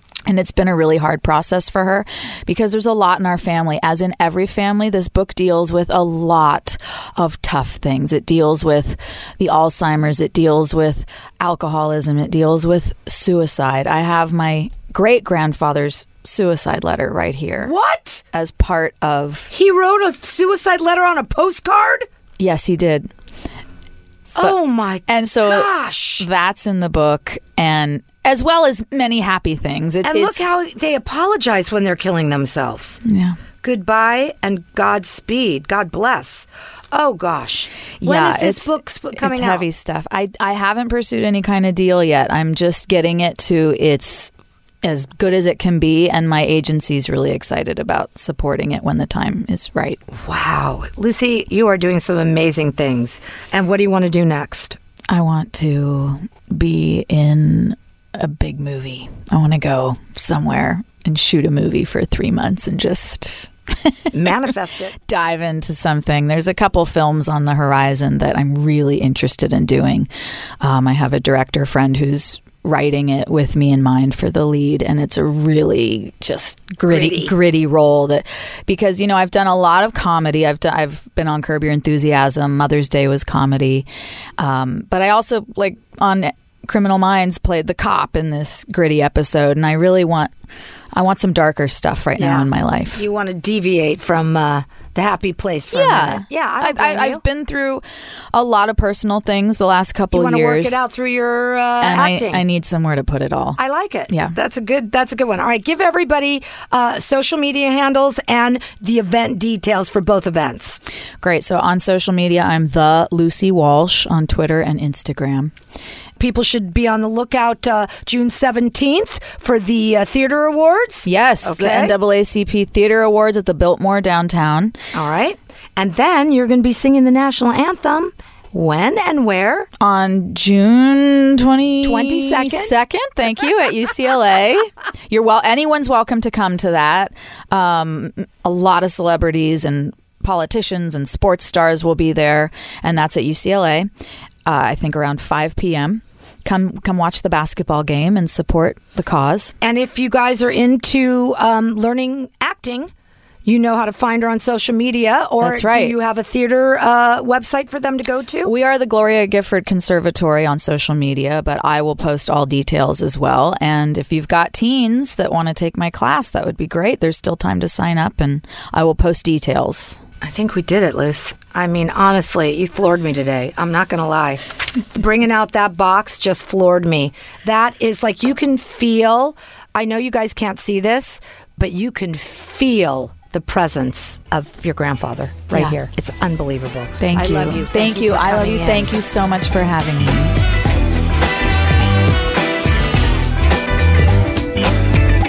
And it's been a really hard process for her because there's a lot in our family. As in every family, this book deals with a lot of tough things. It deals with the Alzheimer's, it deals with alcoholism, it deals with suicide. I have my great grandfather's suicide letter right here What? as part of. He wrote a suicide letter on a postcard? Yes, he did. oh my And so gosh. that's in the book, and as well as many happy things. It's, And look it's- how they apologize when they're killing themselves. Yeah. goodbye and Godspeed. God bless. Oh gosh, when yeah, is this it's book sp- coming it's out? heavy stuff. I I haven't pursued any kind of deal yet. I'm just getting it to its as good as it can be, and my agency's really excited about supporting it when the time is right. Wow, Lucy, you are doing some amazing things. And what do you want to do next? I want to be in a big movie. I want to go somewhere and shoot a movie for three months and just Manifest it. dive into something. There's a couple films on the horizon that I'm really interested in doing. Um, I have a director friend who's writing it with me in mind for the lead and it's a really just gritty gritty, role that because you know I've done a lot of comedy I've done, I've been on Curb Your Enthusiasm Mother's Day was comedy um, but I also like on Criminal Minds played the cop in this gritty episode and I really want I want some darker stuff right now Yeah. in my life You want to deviate from uh, the happy place for a yeah, minute. Yeah, I don't blame you. I've been through a lot of personal things the last couple you of want to work years, it out through your uh, and I, acting. I need somewhere to put it all. I like it. Yeah. that's a good. That's a good one. All right, give everybody uh, social media handles and the event details for both events. Great. So on social media, I'm the Lucy Walsh on Twitter and Instagram. People should be on the lookout uh, June seventeenth for the uh, theater awards. Yes, the Okay. NAACP Theater Awards at the Biltmore downtown. All right, and then you're going to be singing the national anthem. When and where? on June 20 22nd? Second, thank you at UCLA. You're well. Anyone's welcome to come to that. Um, a lot of celebrities and politicians and sports stars will be there, and that's at UCLA. Uh, I think around 5 p.m. Come, come watch the basketball game and support the cause. And if you guys are into um, learning acting, you know how to find her on social media, or That's right. do you have a theater uh, website for them to go to? We are the Gloria Gifford Conservatory on social media, but I will post all details as well. And if you've got teens that want to take my class, that would be great. There's still time to sign up, and I will post details. I think we did it, Luce. I mean, honestly, you floored me today. I'm not going to lie. Bringing out that box just floored me. That is like you can feel, I know you guys can't see this, but you can feel the presence of your grandfather right Yeah. here. It's unbelievable. Thank I you. love you. Thank, you. for I love coming you. in. Thank you so much for having me.